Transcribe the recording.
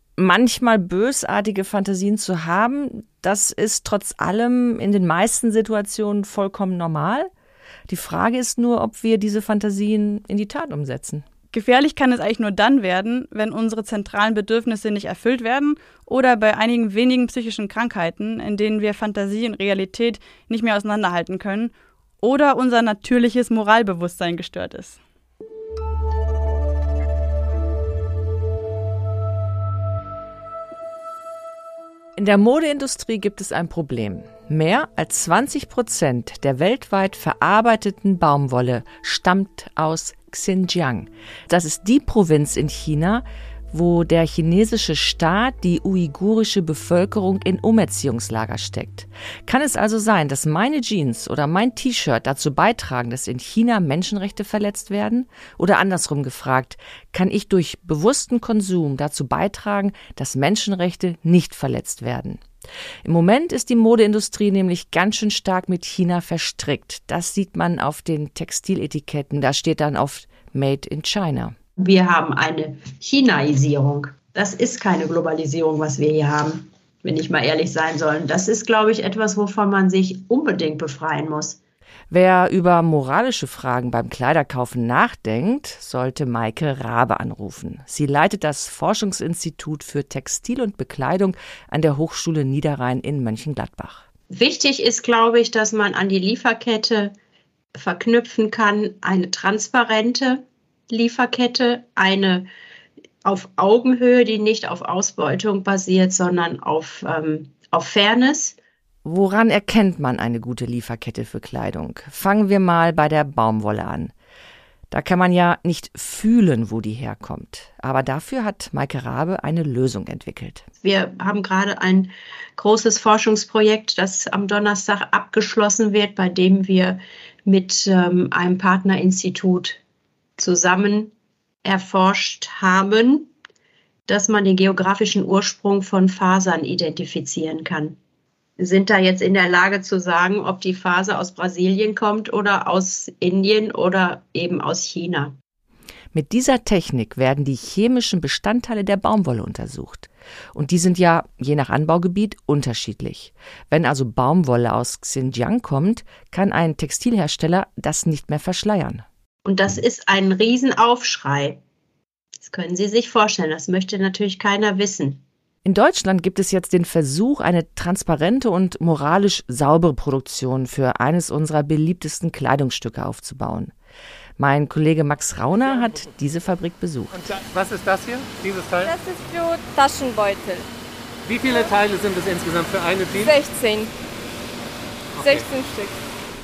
manchmal bösartige Fantasien zu haben, das ist trotz allem in den meisten Situationen vollkommen normal. Die Frage ist nur, ob wir diese Fantasien in die Tat umsetzen. Gefährlich kann es eigentlich nur dann werden, wenn unsere zentralen Bedürfnisse nicht erfüllt werden oder bei einigen wenigen psychischen Krankheiten, in denen wir Fantasie und Realität nicht mehr auseinanderhalten können oder unser natürliches Moralbewusstsein gestört ist. In der Modeindustrie gibt es ein Problem. Mehr als 20 Prozent der weltweit verarbeiteten Baumwolle stammt aus Xinjiang. Das ist die Provinz in China, wo der chinesische Staat die uigurische Bevölkerung in Umerziehungslager steckt. Kann es also sein, dass meine Jeans oder mein T-Shirt dazu beitragen, dass in China Menschenrechte verletzt werden? Oder andersrum gefragt, kann ich durch bewussten Konsum dazu beitragen, dass Menschenrechte nicht verletzt werden? Im Moment ist die Modeindustrie nämlich ganz schön stark mit China verstrickt. Das sieht man auf den Textiletiketten. Da steht dann oft Made in China. Wir haben eine Chinaisierung. Das ist keine Globalisierung, was wir hier haben, wenn ich mal ehrlich sein soll. Das ist, glaube ich, etwas, wovon man sich unbedingt befreien muss. Wer über moralische Fragen beim Kleiderkaufen nachdenkt, sollte Maike Rabe anrufen. Sie leitet das Forschungsinstitut für Textil und Bekleidung an der Hochschule Niederrhein in Mönchengladbach. Wichtig ist, glaube ich, dass man an die Lieferkette verknüpfen kann, eine transparente, Lieferkette, eine auf Augenhöhe, die nicht auf Ausbeutung basiert, sondern auf, ähm, auf Fairness. Woran erkennt man eine gute Lieferkette für Kleidung? Fangen wir mal bei der Baumwolle an. Da kann man ja nicht fühlen, wo die herkommt. Aber dafür hat Maike Rabe eine Lösung entwickelt. Wir haben gerade ein großes Forschungsprojekt, das am Donnerstag abgeschlossen wird, bei dem wir mit ähm, einem Partnerinstitut zusammen erforscht haben, dass man den geografischen Ursprung von Fasern identifizieren kann. Sind da jetzt in der Lage zu sagen, ob die Faser aus Brasilien kommt oder aus Indien oder eben aus China? Mit dieser Technik werden die chemischen Bestandteile der Baumwolle untersucht. Und die sind ja je nach Anbaugebiet unterschiedlich. Wenn also Baumwolle aus Xinjiang kommt, kann ein Textilhersteller das nicht mehr verschleiern. Und das ist ein Riesenaufschrei. Das können Sie sich vorstellen. Das möchte natürlich keiner wissen. In Deutschland gibt es jetzt den Versuch, eine transparente und moralisch saubere Produktion für eines unserer beliebtesten Kleidungsstücke aufzubauen. Mein Kollege Max Rauner hat diese Fabrik besucht. Und was ist das hier, dieses Teil? Das ist für Taschenbeutel. Wie viele Teile sind es insgesamt für eine Jeans? 16. Okay. 16 Stück.